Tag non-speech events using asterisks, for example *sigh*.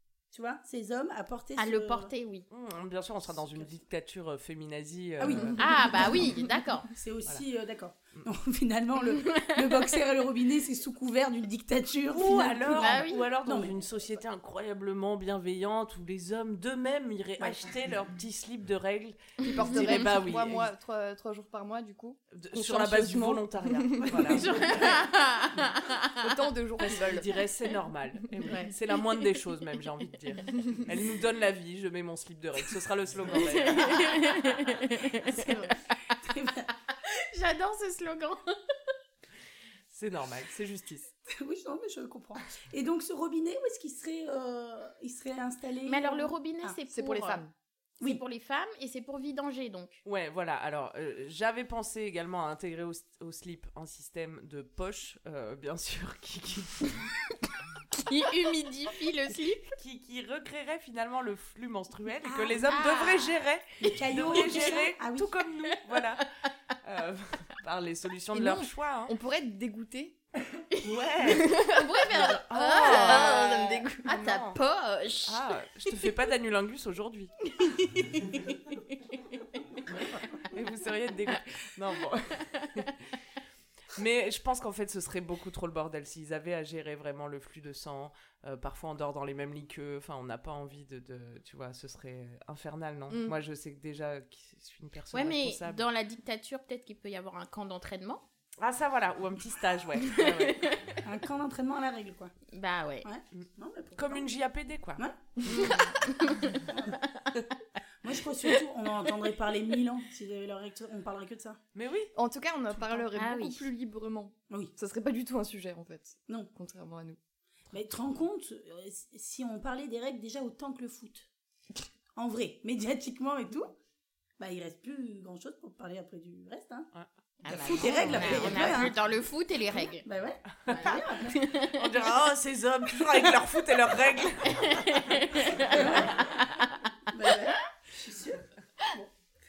tu vois, ces hommes à porter À ce- le porter, oui. Mmh, Bien sûr, on sera dans une dictature euh, féminazie. Ah oui. euh, Ah, bah oui, d'accord. C'est aussi euh, d'accord. Donc finalement, le, le boxeur et le robinet, c'est sous couvert d'une dictature. Ou finalement. alors, *laughs* Bah oui. ou alors dans Non, mais- une société incroyablement bienveillante où les hommes d'eux-mêmes iraient Ouais. acheter leur petit slip de règles Ils porteraient dirais, *laughs* bah oui, trois, ex- mois, trois, trois jours par mois, du coup. de- sur la base du Consciencieusement. *laughs* volontariat. Voilà. Autant de jours qu'ils Je veulent. dirais c'est normal. Eh oui, C'est la moindre des choses même, j'ai envie de dire. Elle nous donne la vie, je mets mon slip de règles. Ce sera le slogan. d'ailleurs. *laughs* C'est vrai. *laughs* Très bien. *laughs* J'adore ce slogan. C'est normal, c'est justice. oui, je- non, mais je comprends. Et donc ce robinet, où est-ce qu'il serait, euh, il serait installé Mais alors, le robinet, Ah, c'est pour, c'est pour euh, les femmes. Oui. pour les femmes et c'est pour vidanger, *laughs* donc. Ouais, voilà. Alors, euh, j'avais pensé également à intégrer au, au slip un système de poche, euh, bien sûr, qui- qui Qui humidifie le slip. qui, qui recréerait finalement le flux menstruel et Ah. que les hommes Ah. devraient gérer, les cailloux, devraient tout ça gérer Ah oui. tout comme nous, voilà, Euh, *laughs* par les solutions de Et leur non. choix. hein. On pourrait être dégoûté. Ouais. On pourrait faire. Ah. ça me dégoûte. Ah, ta Non. poche. *laughs* Ah, je te fais pas d'anulingus aujourd'hui. Mais vous seriez dégoûté. Non bon. Mais je pense qu'en fait, ce serait beaucoup trop le bordel s'ils avaient à gérer vraiment le flux de sang. euh, parfois, on dort dans les mêmes lits qu'eux. Enfin, on n'a pas envie de, de- Tu vois, ce serait euh, infernal, non Mm. Moi, je sais que déjà, que je suis une personne Ouais, mais responsable. dans la dictature, peut-être qu'il peut y avoir un camp d'entraînement. Ah, ça, voilà. Ou un petit stage, ouais. Ouais, ouais. Un camp d'entraînement à la règle, quoi. Bah ouais. Non, mais pourquoi Comme pas. une JAPD, quoi. Ouais. Moi, je crois surtout, on en entendrait parler mille ans. S'ils avaient leur règle, on parlerait que de ça. Mais oui. En tout cas, on en parlerait Ah beaucoup oui. plus librement. Oui. Ça serait pas du tout un sujet, en fait. Non. Contrairement à nous. Mais tu te rends compte, euh, si- si on parlait des règles déjà autant que le foot, en vrai, *laughs* médiatiquement et tout, bah il reste plus grand chose pour parler après du reste. Hein. Ah, Le bah, foot et non, règles, on après, a- il y a on pas, a hein. plus dans le foot et les règles. Bah *laughs* ouais. On dirait, oh, ces hommes, toujours avec leur foot et leurs règles. bah ouais, je suis sûre. Bon.